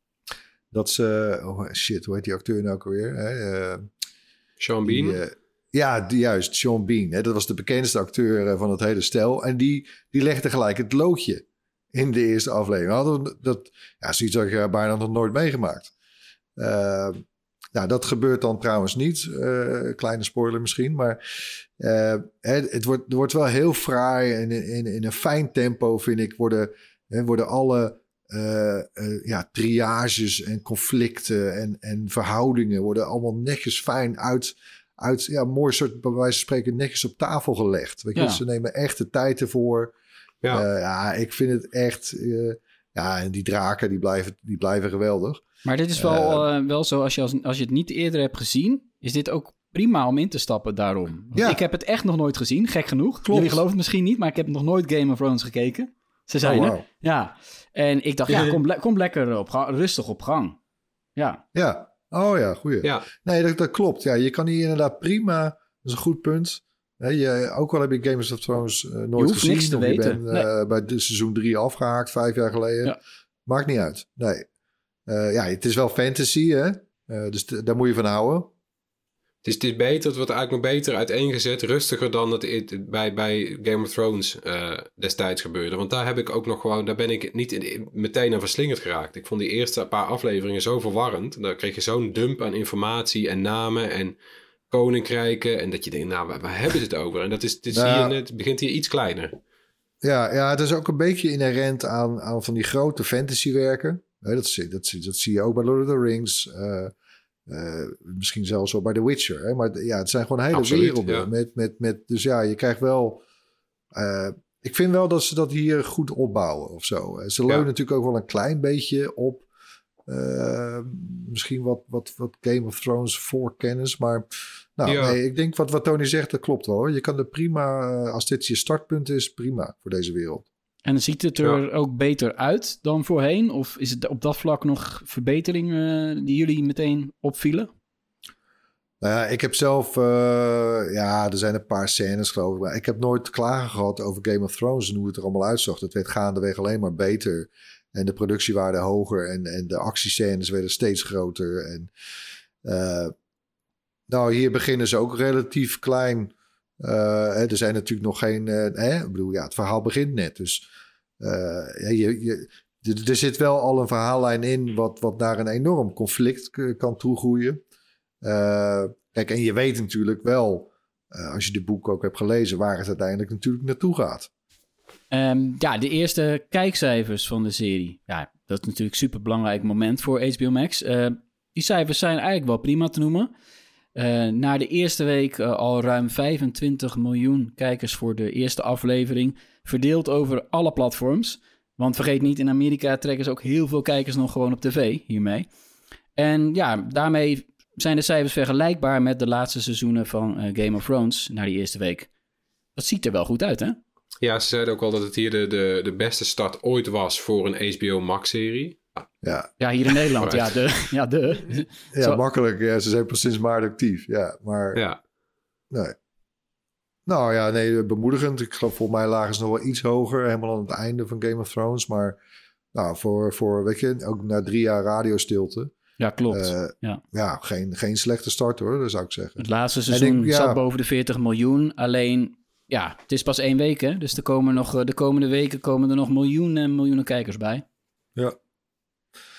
dat ze, oh shit, hoe heet die acteur nou ook alweer? Hè? Uh, Sean Bean? ja, die, juist, Sean Bean. Hè, dat was de bekendste acteur van het hele stel. En die, die legde gelijk het loodje in de eerste aflevering. Hadden dat, ja, zoiets had ik bijna nog nooit meegemaakt. Nou, dat gebeurt dan trouwens niet. Kleine spoiler misschien. Maar uh, het, het, wordt, wordt wel heel fraai en in, in, een fijn tempo, vind ik, worden, worden alle uh, ja, triages en conflicten en, en verhoudingen worden allemaal netjes fijn uit, uit ja, mooi soort, bij wijze van spreken, netjes op tafel gelegd. Weet je, ja. ze nemen echt de tijd ervoor. Ja, ja ik vind het echt, ja, en die draken, die blijven, die blijven geweldig. Maar dit is wel, wel zo, als je, als, als je het niet eerder hebt gezien, is dit ook prima om in te stappen daarom. Ja. Ik heb het echt nog nooit gezien, gek genoeg. Klopt. Jullie geloven het misschien niet, maar ik heb nog nooit Game of Thrones gekeken. Ze zijn oh, wow. er. Ja. En ik dacht, ja, kom, kom lekker op gang, rustig op gang. Ja. Ja. Oh ja, goeie. Ja. Nee, dat, dat klopt. Ja, je kan hier inderdaad prima, dat is een goed punt. je, ook al heb je Games of Thrones uh, nooit gezien. Niks te of weten. je bent uh, nee. bij de seizoen 3 afgehaakt, vijf jaar geleden. Ja. Maakt niet uit. Nee. Uh, ja, het is wel fantasy, hè? Uh, dus daar moet je van houden. Het is, het is beter, het wordt eigenlijk nog beter uiteengezet, rustiger dan het, het bij, bij Game of Thrones uh, destijds gebeurde. Want daar heb ik ook nog gewoon, daar ben ik niet in, meteen aan verslingerd geraakt. Ik vond die eerste paar afleveringen zo verwarrend. Daar kreeg je zo'n dump aan informatie en namen en koninkrijken. En dat je denkt, nou, waar, waar hebben ze het over? En dat is, is nou, hier, het begint hier iets kleiner. Ja, ja, het is ook een beetje inherent aan, aan van die grote fantasywerken. Dat, zie, dat, dat zie je ook bij Lord of the Rings. Uh, uh, misschien zelfs wel bij The Witcher. Hè? Maar ja, het zijn gewoon hele Absoluut, werelden. Ja. Met, met, met, dus ja, je krijgt wel... Uh, ik vind wel dat ze dat hier goed opbouwen of zo. Ze leunen ja. natuurlijk ook wel een klein beetje op... misschien wat, wat, wat Game of Thrones voorkennis. Maar nou, ja. nee, ik denk wat, wat Tony zegt, dat klopt wel. Hoor. Je kan er prima, als dit je startpunt is, prima voor deze wereld. En ziet het er ja. ook beter uit dan voorheen? Of is het op dat vlak nog verbeteringen die jullie meteen opvielen? Nou ja, ik heb zelf, uh, ja, er zijn een paar scènes geloof ik. Maar ik heb nooit klagen gehad over Game of Thrones en hoe het er allemaal uitzag. Het werd gaandeweg alleen maar beter. En de productiewaarde hoger en, en de actiescènes werden steeds groter. En uh, nou, hier beginnen ze ook relatief klein. Uh, er zijn natuurlijk nog geen. Uh, hè? Ik bedoel, ja, het verhaal begint net. Dus uh, je, je, er zit wel al een verhaallijn in. wat, wat naar een enorm conflict kan toegroeien. kijk, en je weet natuurlijk wel. als je de boek ook hebt gelezen. waar het uiteindelijk natuurlijk naartoe gaat. Um, ja, de eerste kijkcijfers van de serie. Ja, dat is natuurlijk een super belangrijk moment voor HBO Max. die cijfers zijn eigenlijk wel prima te noemen. Uh, na de eerste week al ruim 25 miljoen kijkers voor de eerste aflevering. Verdeeld over alle platforms. Want vergeet niet, in Amerika trekken ze ook heel veel kijkers nog gewoon op tv hiermee. En ja, daarmee zijn de cijfers vergelijkbaar met de laatste seizoenen van Game of Thrones na die eerste week. Dat ziet er wel goed uit, hè? Ja, ze zeiden ook al dat het hier de, de, de beste start ooit was voor een HBO Max-serie. Ja. ja, hier in Nederland. ja, de. Ja, de. ja makkelijk. Ja, ze zijn pas sinds maart actief. Ja, maar... Ja. Nee. Nou ja, nee, bemoedigend. Ik geloof volgens mij lagen ze nog wel iets hoger. Helemaal aan het einde van Game of Thrones. Maar nou, voor, voor weet je, ook na drie jaar radiostilte... Ja, klopt. Uh, ja, ja geen, geen slechte start hoor, dat zou ik zeggen. Het laatste seizoen ik, zat boven de 40 miljoen. Alleen ja, het is pas één week, hè? Dus er komen nog, eh, de komende weken komen er nog miljoenen en miljoenen kijkers bij. Ja.